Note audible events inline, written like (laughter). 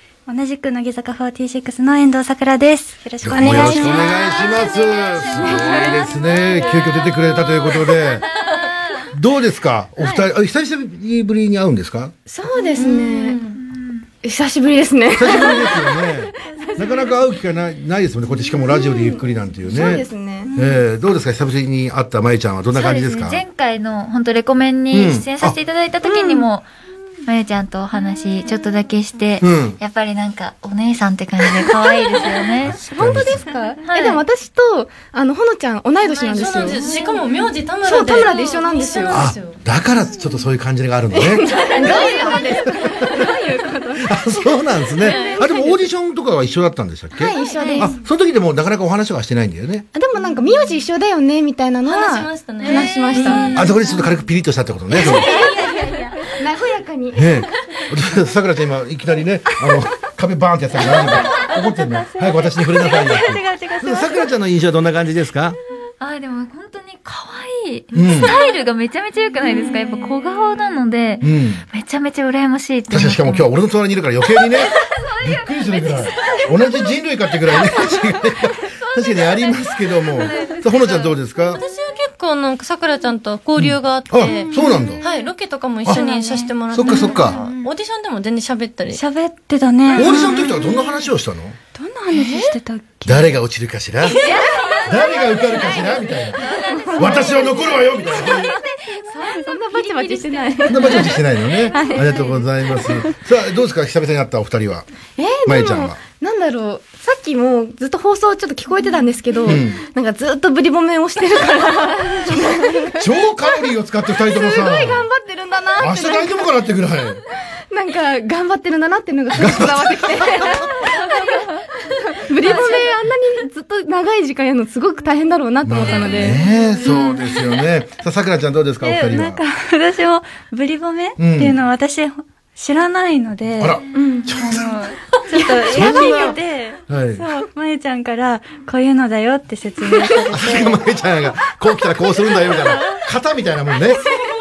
同じく乃木坂46の遠藤さくらです。よろしくお願いしよまろす。しくお願いします。すごいですね。急遽出てくれたということで。どうですかお二人、あ久しぶりに会うんですかそうですね。久しぶりですね。久しぶりですよね。なかなか会う機会ないないですもんね。こうやってしかもラジオでゆっくりなんていうね。そうですね。えーどうですか久々に会ったまゆちゃんはどんなそう感じでですすねか。前回の本当レコメンに出演させていただいた時にも、まゆちゃんとお話ちょっとだけして、うんやっぱりなんかお姉さんって感じで可愛いです (laughs) よね。 (laughs) 本当ですか、はいえ、でも私と、あの、ほのちゃん同い年なんですよ。しかも名字田村でそう、田村で一緒なんですよ。あ、だからちょっとそういう感じがある (laughs) のね。どういう (laughs) ことですか。そうなんですね。あ、でもオーディションとかは一緒だったんでしたっけ。はい、一緒です。あ、その時でもなかなかお話はしてないんだよね。あでもなんか、名字一緒だよね、みたいなのは、話しましたね話しました。あそこでちょっと軽くピリッとしたってこと (laughs) ね。そう和やかに。ね (laughs) え。さくらちゃん今いきなりね、あの、壁バーンってやってたから大丈夫、怒ってんの早く私に触れなさいよって。さくらちゃんの印象はどんな感じですかあ、でも本当に可愛い。んスタイルがめちゃめちゃ良くないですかやっぱ小顔なので、うん。めちゃめちゃ羨ましいって確か思ってにしかも今日は俺の隣にいるから余計にね、びっくりするぐらい。同じ人類かってぐらいね、違いが確かにありますけども。さあ、ほのちゃんどうですか私は結構なんかさくらちゃんと交流があって、あ、そうなんだ。はい、ロケとかも一緒にさせてもらってそっかそっか。オーディションでも全然喋ったり喋ってたオーねディションの時とかどんな話をしたのどんな話してたっけ誰が落ちるかしら誰が受かるかしらみたいな。私は残るわよみたいな。 (laughs) そんなバチバチしてない。そんなバチバチしてないのね。ありがとうございます。さあ、どうですか久々に会ったお二人は。えまー、ゆでちゃんもは、なんだろう、さっきもずっと放送ちょっと聞こえてたんですけど、んなんかずっとブリボメをして (laughs) るから、超カロリーを使って二人ともさ、すごい頑張ってるんだな明っ日て、大丈夫かなってぐらい。なんか頑張ってるんだなっていうのがすごい伝わ (laughs) ってきて。ブリボメあんなにずっと長い時間やるのすごく大変だろうなと思ったので。ねえ、そうですよね。さあ、さくらちゃんどうですかお二で、人なんかは。、私も、ブリボメっていうのは私、知らないので、あら、ちょっと、やばいよで、はいそう、まゆちゃんから、こういうのだよって説明されて、それが (laughs) まゆちゃんが、こう来たらこうするんだよみたいな、型みたいなもんね。